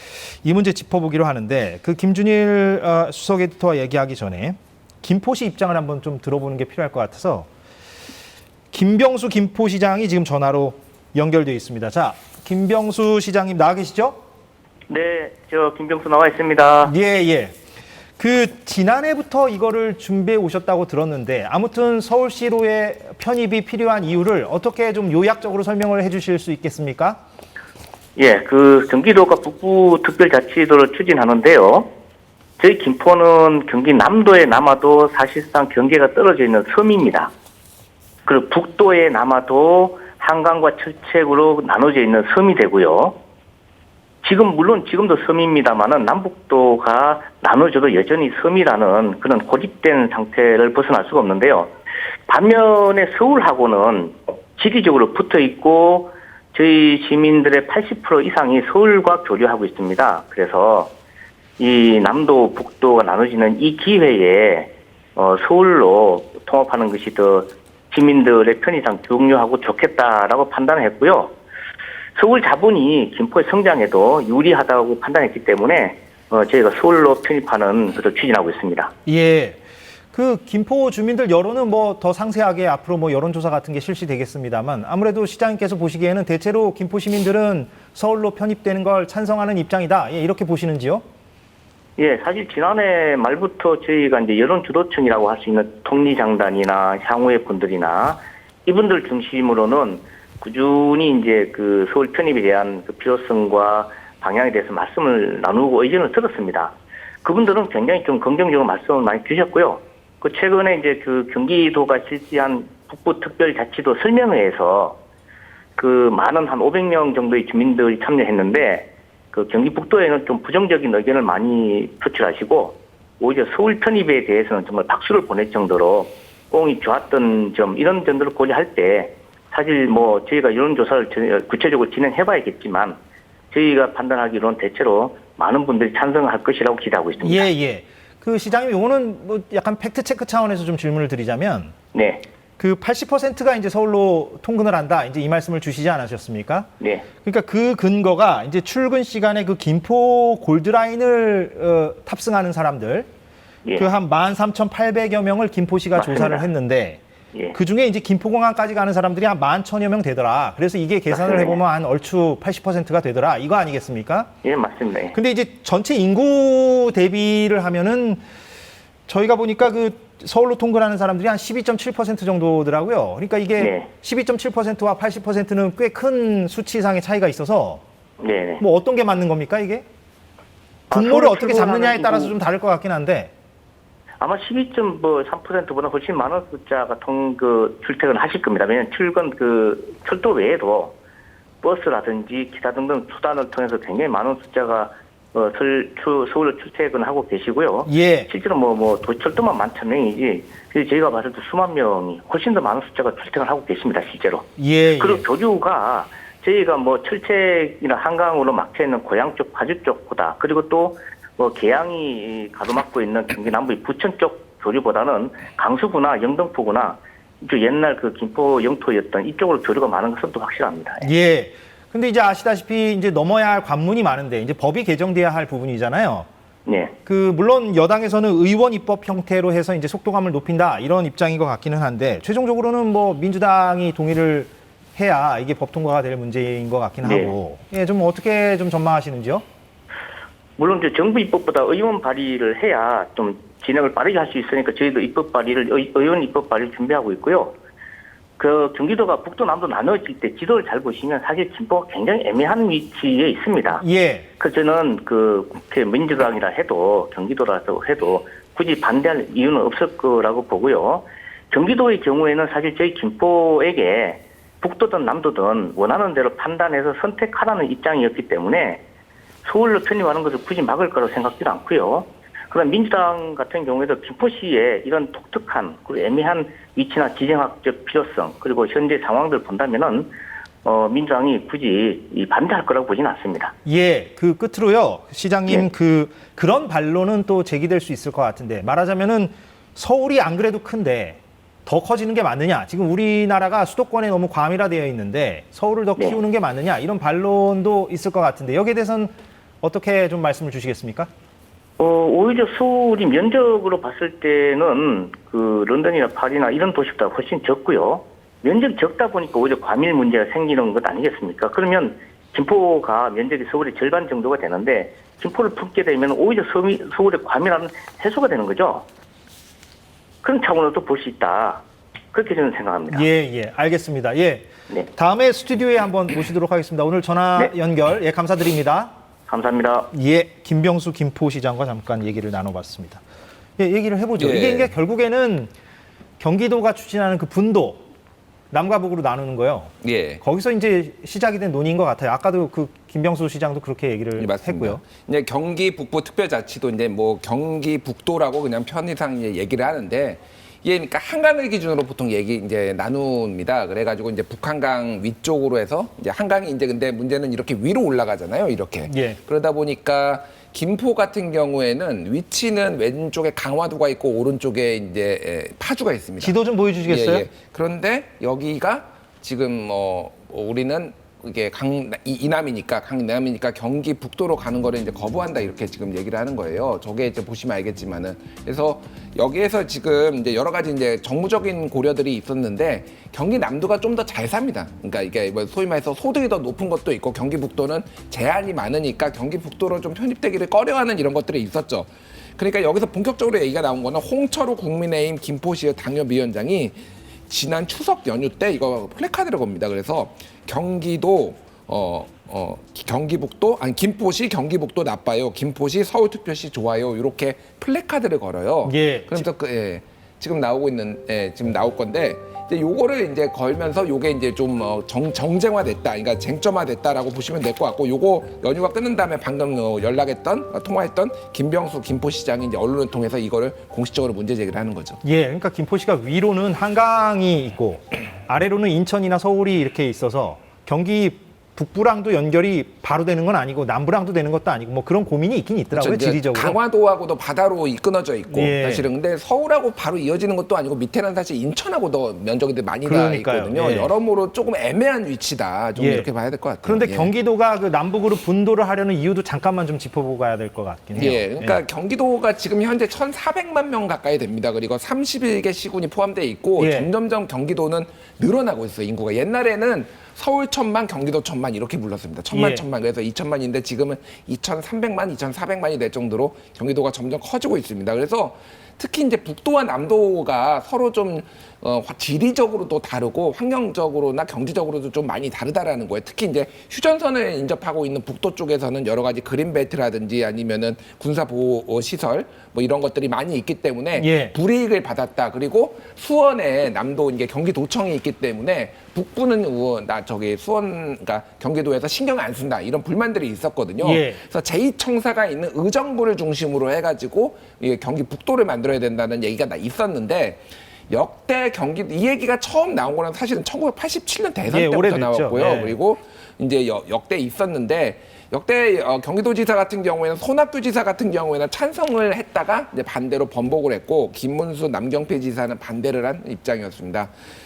이 문제 짚어보기로 하는데 그 김준일 어, 수석 에디터와 얘기하기 전에 김포시 입장을 한번 좀 들어보는 게 필요할 것 같아서 김병수 김포시장이 지금 전화로 연결돼 있습니다. 자, 김병수 시장님 나와 계시죠? 네, 저 김병수 나와 있습니다. 예, 예. 그 지난해부터 이거를 준비해 오셨다고 들었는데 아무튼 서울시로의 편입이 필요한 이유를 어떻게 좀 요약적으로 설명을 해 주실 수 있겠습니까? 예, 그 경기도가 북부 특별자치도를 추진하는데요. 저희 김포는 경기 남도에 남아도 사실상 경계가 떨어져 있는 섬입니다. 그리고 북도에 남아도 한강과 철책으로 나눠져 있는 섬이 되고요. 지금 물론 지금도 섬입니다만은 남북도가 나눠져도 여전히 섬이라는 그런 고립된 상태를 벗어날 수가 없는데요. 반면에 서울하고는 지리적으로 붙어 있고 저희 시민들의 80% 이상이 서울과 교류하고 있습니다. 그래서 이 남도 북도가 나눠지는 이 기회에 어, 서울로 통합하는 것이 더 시민들의 편의상 경유하고 좋겠다라고 판단했고요. 서울 자본이 김포의 성장에도 유리하다고 판단했기 때문에 어, 저희가 서울로 편입하는 것을 추진하고 있습니다. 예. 그 김포 주민들 여론은 뭐 더 상세하게 앞으로 뭐 여론조사 같은 게 실시되겠습니다만 아무래도 시장님께서 보시기에는 대체로 김포 시민들은 서울로 편입되는 걸 찬성하는 입장이다. 예, 이렇게 보시는지요? 예, 사실 지난해 말부터 저희가 이제 여론 주도층이라고 할 수 있는 통리장단이나 향후의 분들이나 이분들 중심으로는 꾸준히 이제 그 서울 편입에 대한 그 필요성과 방향에 대해서 말씀을 나누고 의견을 들었습니다. 그분들은 굉장히 좀 긍정적으로 말씀을 많이 주셨고요. 그 최근에 이제 그 경기도가 실시한 북부 특별자치도 설명회에서 그 많은 한 500명 정도의 주민들이 참여했는데 그 경기 북도에는 좀 부정적인 의견을 많이 표출하시고 오히려 서울 편입에 대해서는 정말 박수를 보낼 정도로 꽁이 좋았던 점 이런 점들을 고려할 때 사실 뭐 저희가 이런 조사를 전- 구체적으로 진행해봐야겠지만 저희가 판단하기로는 대체로 많은 분들이 찬성할 것이라고 기대하고 있습니다. 예, 예. 그 시장님 이거는 뭐 약간 팩트 체크 차원에서 좀 질문을 드리자면 네, 그 80%가 이제 서울로 통근을 한다. 이제 이 말씀을 주시지 않으셨습니까? 네, 그러니까 그 근거가 이제 출근 시간에 그 김포 골드라인을 어, 탑승하는 사람들 예, 그 한 13,800여 명을 김포시가 맞습니다. 조사를 했는데 예, 그 중에 이제 김포공항까지 가는 사람들이 한 11,000여 명 되더라. 그래서 이게 계산을 맞습니다. 해보면 한 얼추 80%가 되더라. 이거 아니겠습니까? 예, 맞습니다. 예. 근데 이제 전체 인구 대비를 하면은 저희가 보니까 그 서울로 통근하는 사람들이 한 12.7% 정도더라고요. 그러니까 이게 네. 12.7%와 80%는 꽤 큰 수치상의 차이가 있어서 네, 네. 뭐 어떤 게 맞는 겁니까 이게? 아, 분모를 서울 어떻게 잡느냐에 따라서 그- 좀 다를 것 같긴 한데. 아마 12.3%보다 훨씬 많은 숫자가 통, 그, 출퇴근 하실 겁니다. 왜냐면 출근 그, 철도 외에도 버스라든지 기타 등등 수단을 통해서 굉장히 많은 숫자가 어, 설, 추, 서울로 출퇴근하고 계시고요. 예. 실제로 뭐, 뭐, 도철도만 만천 명이지, 저희가 봤을 때 수만 명이 훨씬 더 많은 숫자가 출퇴근하고 계십니다, 실제로. 예. 그리고 예. 교류가 저희가 뭐 철책이나 한강으로 막혀 있는 고향 쪽, 파주 쪽보다 그리고 또 뭐 계양이 가로막고 있는 경기 남부의 부천 쪽 교류보다는 강수구나 영등포구나 저 옛날 그 김포 영토였던 이쪽으로 교류가 많은 것은 또 확실합니다. 예. 예. 근데 이제 아시다시피 이제 넘어야 할 관문이 많은데 이제 법이 개정돼야 할 부분이잖아요. 네. 그 물론 여당에서는 의원 입법 형태로 해서 이제 속도감을 높인다 이런 입장인 것 같기는 한데 최종적으로는 뭐 민주당이 동의를 해야 이게 법 통과가 될 문제인 것 같긴 네. 하고 예 좀 어떻게 좀 전망하시는지요? 물론 이제 정부 입법보다 의원 발의를 해야 좀 진행을 빠르게 할 수 있으니까 저희도 입법 발의를 의, 의원 입법 발의를 준비하고 있고요. 그 경기도가 북도 남도 나눠질 때 지도를 잘 보시면 사실 김포가 굉장히 애매한 위치에 있습니다. 예. 그 저는 그 국회 민주당이라 해도 경기도라서 해도 굳이 반대할 이유는 없을 거라고 보고요. 경기도의 경우에는 사실 저희 김포에게 북도든 남도든 원하는 대로 판단해서 선택하라는 입장이었기 때문에 서울로 편입하는 것을 굳이 막을 거라고 생각지도 않고요. 그럼 민주당 같은 경우에도 김포시의 이런 독특한 그리고 애매한 위치나 지정학적 필요성 그리고 현재 상황들 본다면은 어, 민주당이 굳이 이 반대할 거라고 보지는 않습니다. 예, 그 끝으로요, 시장님 예. 그 그런 반론은 또 제기될 수 있을 것 같은데 말하자면은 서울이 안 그래도 큰데 더 커지는 게 맞느냐? 지금 우리나라가 수도권에 너무 과밀화되어 있는데 서울을 더 네. 키우는 게 맞느냐? 이런 반론도 있을 것 같은데 여기에 대해서는 어떻게 좀 말씀을 주시겠습니까? 어, 오히려 서울이 면적으로 봤을 때는 그 런던이나 파리나 이런 도시보다 훨씬 적고요. 면적이 적다 보니까 오히려 과밀 문제가 생기는 것 아니겠습니까? 그러면 김포가 면적이 서울의 절반 정도가 되는데 김포를 품게 되면 오히려 서울, 서울의 과밀함은 해소가 되는 거죠. 그런 차원으로도 볼 수 있다. 그렇게 저는 생각합니다. 예, 예, 알겠습니다. 예, 네. 다음에 스튜디오에 한번 모시도록 하겠습니다. 오늘 전화 네. 연결 예 감사드립니다. 감사합니다. 예, 김병수 김포시장과 잠깐 얘기를 나눠봤습니다. 예, 얘기를 해보죠. 예. 이게, 이게 결국에는 경기도가 추진하는 그 분도 남과 북으로 나누는 거요. 예. 거기서 이제 시작이 된 논의인 것 같아요. 아까도 그 김병수 시장도 그렇게 얘기를 예, 맞습니다. 했고요. 이제 경기 북부 특별자치도 이제 뭐 경기 북도라고 그냥 편의상 이제 얘기를 하는데 이게 그러니까 한강을 기준으로 보통 얘기 이제 나눕니다. 그래가지고 이제 북한강 위쪽으로 해서 이제 한강이 이제 근데 문제는 이렇게 위로 올라가잖아요. 이렇게. 예. 그러다 보니까 김포 같은 경우에는 위치는 왼쪽에 강화도가 있고 오른쪽에 이제 에, 파주가 있습니다. 지도 좀 보여주시겠어요? 예, 예. 그런데 여기가 지금 뭐 우리는 이게 강 이- 이남이니까 강남이니까 경기 북도로 가는 거를 이제 거부한다 이렇게 지금 얘기를 하는 거예요. 저게 이제 보시면 알겠지만은 그래서 여기에서 지금 이제 여러 가지 이제 정무적인 고려들이 있었는데 경기 남도가 좀 더 잘 삽니다. 그러니까 이게 뭐 소위 말해서 소득이 더 높은 것도 있고 경기 북도는 제한이 많으니까 경기 북도로 좀 편입되기를 꺼려하는 이런 것들이 있었죠. 그러니까 여기서 본격적으로 얘기가 나온 거는 홍철호 국민의힘 김포시의 당협위원장이 지난 추석 연휴 때 이거 플래카드를 겁니다. 그래서 경기도 어, 어, 경기북도 아니 김포시 경기북도 나빠요. 김포시 서울특별시 좋아요. 이렇게 플래카드를 걸어요. 예. 그러면서 그 예, 지금 나오고 있는 예, 지금 나올 건데 이제 요거를 이제 걸면서 요게 이제 좀 어, 정, 정쟁화됐다. 그러니까 쟁점화됐다라고 보시면 될 것 같고 요거 연휴가 끝난 다음에 방금 어, 연락했던 어, 통화했던 김병수 김포시장이 이제 언론을 통해서 이거를 공식적으로 문제 제기를 하는 거죠. 예, 그러니까 김포시가 위로는 한강이 있고 아래로는 인천이나 서울이 이렇게 있어서 경기 북부랑도 연결이 바로 되는 건 아니고 남부랑도 되는 것도 아니고 뭐 그런 고민이 있긴 있더라고요 그렇죠. 지리적으로. 강화도하고도 바다로 이- 끊어져 있고 예. 사실은 근데 서울하고 바로 이어지는 것도 아니고 밑에는 사실 인천하고도 면적이 많이 다 그러니까요. 있거든요. 예. 여러모로 조금 애매한 위치다. 좀 예. 이렇게 봐야 될 것 같아요. 그런데 예. 경기도가 그 남북으로 분도를 하려는 이유도 잠깐만 좀 짚어보고 가야 될 것 같긴 해요. 예, 그러니까 경기도가 지금 현재 1,400만 명 가까이 됩니다. 그리고 31개 시군이 포함되어 있고 예. 점점점 경기도는 늘어나고 있어요. 인구가 옛날에는 서울 천만, 경기도 천만 이렇게 불렀습니다. 천만, 예. 천만. 그래서 2천만인데 지금은 2,300만, 2,400만이 될 정도로 경기도가 점점 커지고 있습니다. 그래서 특히 이제 북도와 남도가 서로 좀 어, 화- 지리적으로도 다르고 환경적으로나 경제적으로도 좀 많이 다르다라는 거예요. 특히 이제 휴전선을 인접하고 있는 북도 쪽에서는 여러 가지 그린벨트라든지 아니면은 군사 보호 시설 뭐 이런 것들이 많이 있기 때문에 예. 불이익을 받았다. 그리고 수원에 남도 이게 경기도청이 있기 때문에 북부는 우- 나 저기 수원 그러니까 경기도에서 신경 안 쓴다 이런 불만들이 있었거든요. 예. 그래서 제2청사가 있는 의정부를 중심으로 해가지고 이게 경기 북도를 만들어야 된다는 얘기가 나 있었는데 역대 경기 이 얘기가 처음 나온 거는 사실은 1987년 대선 예, 때부터. 나왔고요. 예. 그리고 이제 여- 역대 있었는데 역대 어, 경기도지사 같은 경우에는 손학규 지사 같은 경우에는 찬성을 했다가 이제 반대로 번복을 했고 김문수 남경필 지사는 반대를 한 입장이었습니다.